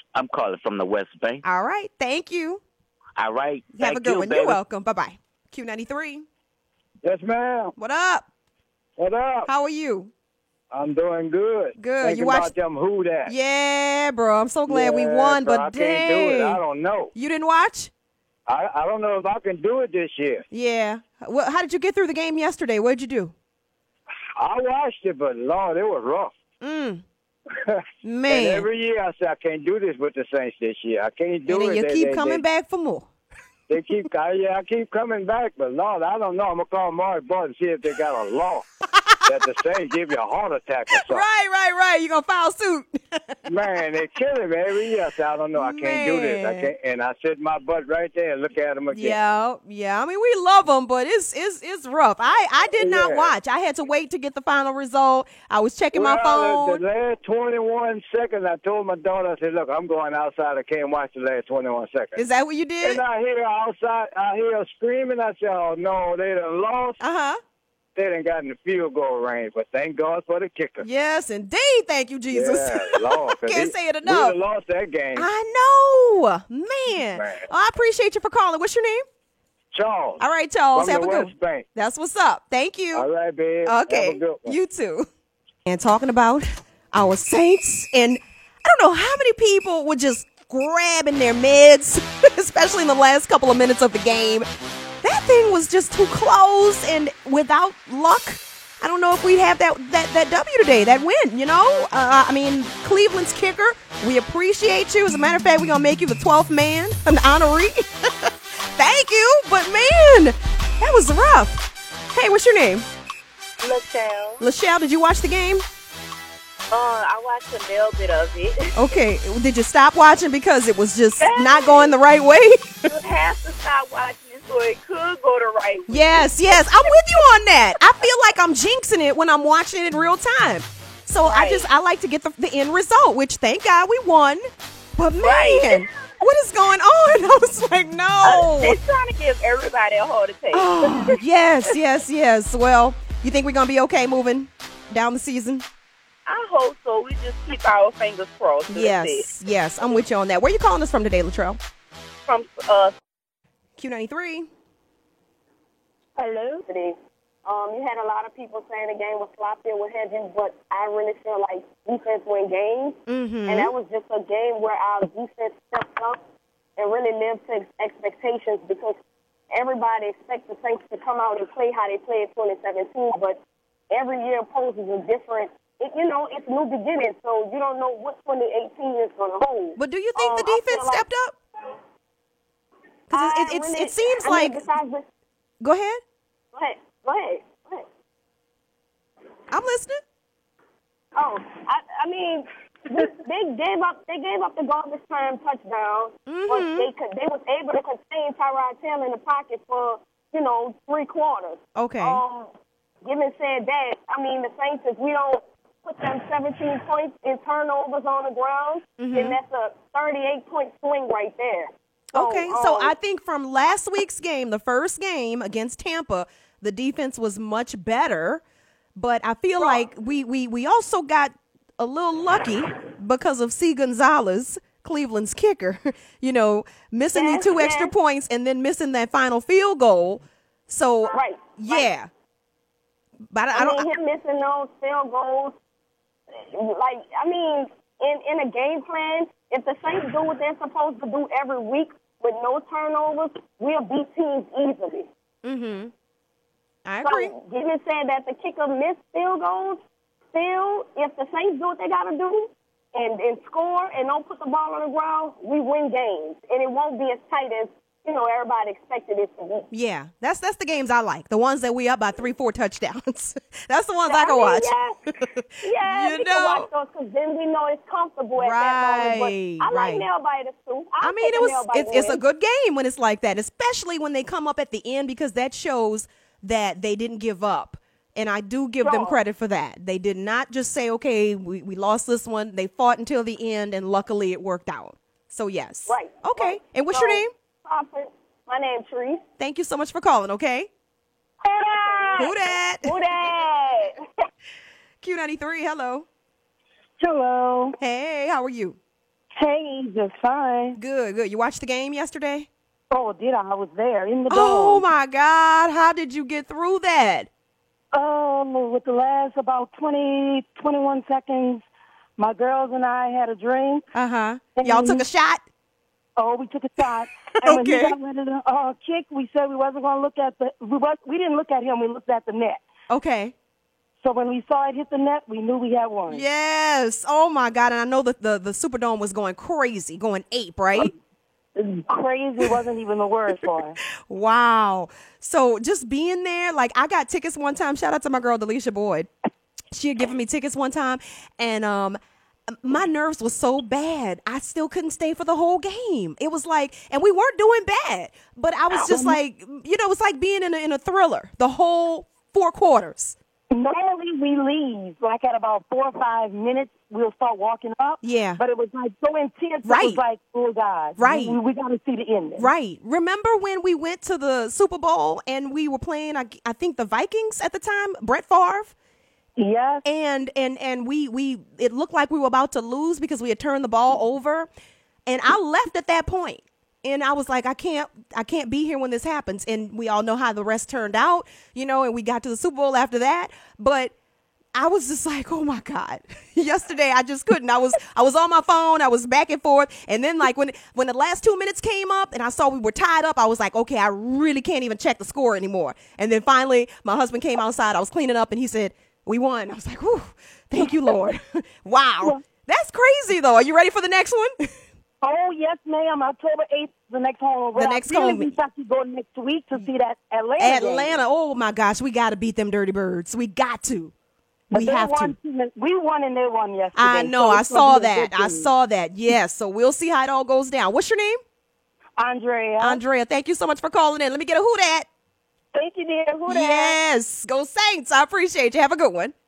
I'm calling from the West Bank. All right, thank you. All right. Have Thank a good you, one. baby. You're welcome. Bye bye. Q93. Yes, ma'am. What up? What up? How are you? I'm doing good. Good. Thinking You watch- about them who that? Yeah, bro. I'm so glad we won, but dang. don't know. you didn't watch? I, I don't know if I can do it this year. Yeah. Well, how did you get through the game yesterday? What'd you do? I watched it, but Lord, it was rough. Mm. And Man. every year I say I can't do this with the Saints this year. I can't do And then it. you They- keep they- coming they- back for more. They keep, I, yeah, I keep coming back, but Lord, I don't know. I'm gonna call Mark Bart and see if they got a law that the Saints give you a heart attack or something. Right, right, right. You're going to file suit. Man, they killing me every year. I say I don't know. I can't do this. I Man. can't. And I sit my butt right there and look at them again. yeah, yeah. I mean, we love them, but it's it's it's rough. I I did not Yeah. watch. I had to wait to get the final result. I was checking my Well, phone. The, the last 21 seconds, I told my daughter, I said, "Look, I'm going outside. I can't watch the last 21 seconds." Is that what you did? And Uh I hear outside, I hear screaming. I say, "Oh no, they done lost. huh. They done got in the field goal range." But thank God for the kicker. Yes, indeed. Thank you, Jesus. Yeah, Lord, 'cause Can't he- say it we'd enough. have lost that game, I know, man. Man. Oh, I appreciate you for calling. What's your name? Charles. All right, Charles. From have the a good. West Bank. That's what's up. Thank you. All right, babe. Have a Okay, good one. you too. And talking about our saints, and I don't know how many people were just grabbing their meds, especially in the last couple of minutes of the game. That thing was just too close, and without luck, I don't know if we'd have that that, that W today, that win. You know, uh, I mean, Cleveland's kicker. We appreciate you. As a matter of fact, we're gonna make you the twelfth man, an honoree. Thank you, but man, that was rough. Hey, what's your name? Michelle. Lachelle, did you watch the game? Uh, I watched a little bit of it. Okay. Did you stop watching because it was just not going the right way? you have to stop watching it so it could go the right way. Yes, yes. I'm with you on that. I feel like I'm jinxing it when I'm watching it in real time. So I Right. just I like to get the, the end result, which thank God we won. But man, Right. What is going on? I was like, no. They're Uh, trying to give everybody a heart attack. Uh, Oh, yes, yes, yes. Well, you think we're gonna be okay moving down the season? I hope so. We just keep our fingers crossed. That's it. Yes, yes. I'm with you on that. Where you calling us from today, Latrell? From uh, Q93. Hello. Um, you had a lot of people saying the game was sloppy or what have you, but I really feel like defense win games. Mm-hmm. And that was just a game where our defense stepped up and really lived to ex- expectations because everybody expects the Saints to come out and play how they played in 2017, but every year poses a different, it, you know, it's new beginning, so you don't know what 2018 is going to hold. But do you think Um, the I feel defense like- stepped up? Because I it, it's really- it seems I mean, like. besides the- Go ahead. Go ahead. Go ahead. Go ahead. I'm listening. Oh, I, I mean, they they gave up. They gave up the garbage time touchdown, Mm-hmm. but they could. They was able to contain Tyrod Taylor in the pocket for you know three quarters. Okay. Um, given said that, I mean the Saints if we don't put them 17 points in turnovers on the ground, Mm-hmm. then that's a 38 point swing right there. Okay, so um, I think from last week's game, the first game against Tampa, the defense was much better, but I feel like we we we also got a little lucky because of C Gonzalez, Cleveland's kicker, you know, missing Yes, the two extra yes. points and then missing that final field goal. So Right, yeah. But I, I, I don't mean, him missing those field goals. Like, I mean, in in a game plan, if the Saints do what they're supposed to do every week with no turnovers, we'll beat teams easily. I So, agree. given said that the kicker missed field goals, still, if the Saints do what they got to do and and score and don't put the ball on the ground, we win games, and it won't be as tight as you know everybody expected it to be. Yeah, that's that's the games I like. The ones that we up by three, four touchdowns. that's the ones I I can mean, watch. yeah. Yeah, You we know. can watch those because then we know it's comfortable at that Right, moment. But I right. like nail biters too. i I mean, it was it's, it's a good game when it's like that, especially when they come up at the end because that shows that they didn't give up. And I do give them Sure. credit for that. They did not just say, "Okay, we, we lost this one." They fought until the end, and luckily it worked out. So yes, right. okay. right. And what's So, your name? Prophet. My name Tree. Thank you so much for calling. Okay, who Who that? Who that? Q ninety three. Hello. Hello. Hey, how are you? Hey, just fine. Good, good. You watched the game yesterday? Oh, did I? I was there in the Oh dome. my God! How did you get through that? Um, with the last about 20, 21 seconds, my girls and I had a drink. Uh huh. Y'all took a shot. Oh, we took a shot. And Okay. when he got ready to uh, kick, we said we wasn't going to look at the. We was, We didn't look at him. We looked at the net. Okay. So when we saw it hit the net, we knew we had one. Yes. Oh my God. And I know that the, the Superdome was going crazy, going ape, right? Crazy wasn't even the word for it. Wow. So just being there, like I got tickets one time. Shout out to my girl Delisha Boyd. She had given me tickets one time and um my nerves was so bad. I still couldn't stay for the whole game. It was like and we weren't doing bad, but I was just like, you know, it was like being in a, in a thriller the whole four quarters. Normally we leave like at about four or five minutes. We'll start walking up. Yeah. But it was like so intense. It Right. was like, oh God. Right. We, we got to see the end. Right. Remember when we went to the Super Bowl and we were playing, I, I think, the Vikings at the time, Brett Favre? Yes. And, and, and we, we, it looked like we were about to lose because we had turned the ball over. And I left at that point. And I was like, I can't, I can't be here when this happens. And we all know how the rest turned out, you know, and we got to the Super Bowl after that. But I was just like, oh my God. Yesterday I just couldn't. I was I was on my phone, I was back and forth. And then like when when the last two minutes came up and I saw we were tied up, I was like, okay, I really can't even check the score anymore. And then finally my husband came outside, I was cleaning up and he said, We won. I was like, Whew, thank you, Lord. wow. That's crazy though. Are you ready for the next one? Oh yes, ma'am. October eighth, the next home. The Well, next I really home. wish I could go next week to see that Atlanta. game. Atlanta. Oh my gosh, we gotta beat them dirty birds. We got to. But We they have to. won two- We won and they won yesterday. I so know. I it's gonna be saw a that. good I game. saw that. Yes. So we'll see how it all goes down. What's your name? Andrea. Andrea, thank you so much for calling in. Let me get a who that. Thank you, dear. Who that? Yes. Go Saints. I appreciate you. Have a good one.